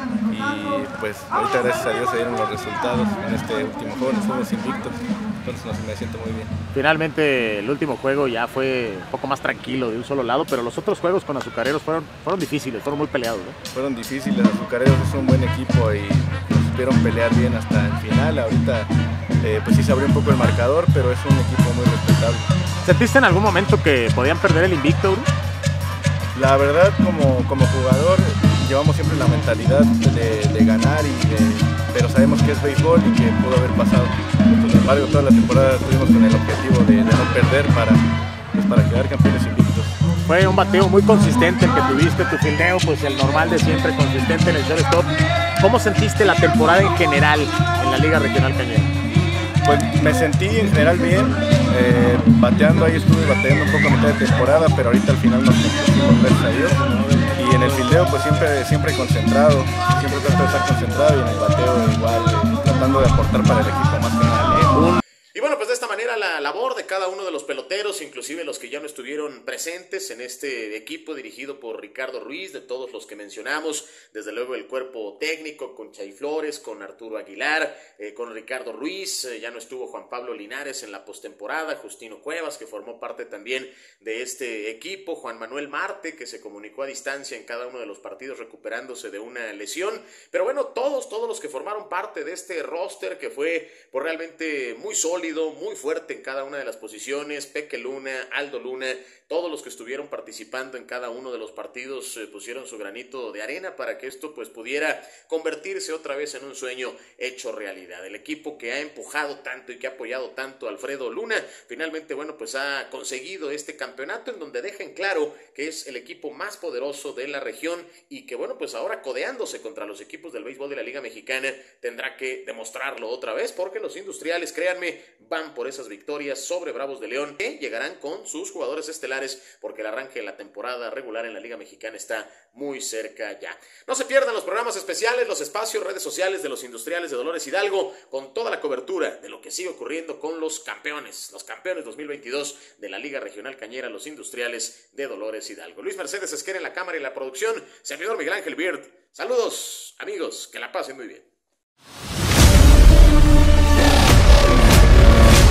y pues ahorita gracias a Dios se dieron los resultados en este último juego, nos fuimos invictos, entonces me siento muy bien. Finalmente el último juego ya fue un poco más tranquilo de un solo lado, pero los otros juegos con Azucareros fueron, fueron difíciles, fueron muy peleados. Fueron difíciles, Azucareros es un buen equipo y supieron pelear bien hasta el final, ahorita eh, pues sí se abrió un poco el marcador, pero es un equipo muy respetable. ¿Sentiste en algún momento que podían perder el invicto? La verdad, como, como jugador, llevamos siempre la mentalidad de, ganar, y pero sabemos que es béisbol y que pudo haber pasado. Sin embargo, toda la temporada estuvimos con el objetivo de, no perder para, pues, para quedar campeones invictos. Fue un bateo muy consistente el que tuviste, tu fildeo, pues el normal de siempre, consistente en el shortstop. ¿Cómo sentiste la temporada en general en la Liga Regional Cañera? Pues me sentí en general bien, eh, bateando ahí estuve bateando un poco a mitad de temporada, pero ahorita al final nos pusimos gracias a Dios. Y en el fildeo pues siempre, siempre concentrado, siempre trato de estar concentrado y en el bateo igual, eh, tratando de aportar para el equipo más que nada. Y bueno, pues de esta manera la labor de cada uno de los peloteros, inclusive los que ya no estuvieron presentes en este equipo dirigido por Ricardo Ruiz, de todos los que mencionamos, desde luego el cuerpo técnico con Chay Flores, con Arturo Aguilar, eh, con Ricardo Ruiz, eh, ya no estuvo Juan Pablo Linares en la postemporada, Justino Cuevas, que formó parte también de este equipo, Juan Manuel Marte, que se comunicó a distancia en cada uno de los partidos recuperándose de una lesión, pero bueno, todos, todos los que formaron parte de este roster que fue por pues, realmente muy sólido, muy fuerte en cada una de las posiciones. Peque Luna, Aldo Luna, todos los que estuvieron participando en cada uno de los partidos eh, pusieron su granito de arena para que esto pues pudiera convertirse otra vez en un sueño hecho realidad. El equipo que ha empujado tanto y que ha apoyado tanto Alfredo Luna, finalmente bueno pues ha conseguido este campeonato en donde deja en claro que es el equipo más poderoso de la región y que bueno pues ahora codeándose contra los equipos del béisbol de la Liga Mexicana tendrá que demostrarlo otra vez porque los industriales, créanme, van por esas victorias sobre Bravos de León que llegarán con sus jugadores estelares porque el arranque de la temporada regular en la Liga Mexicana está muy cerca ya. No se pierdan los programas especiales, los espacios, redes sociales de los industriales de Dolores Hidalgo con toda la cobertura de lo que sigue ocurriendo con los campeones, los campeones 2022 de la Liga Regional Cañera, los industriales de Dolores Hidalgo. Luis Mercedes Esquera en la cámara y la producción, servidor Miguel Ángel Beard. Saludos amigos, que la pasen muy bien.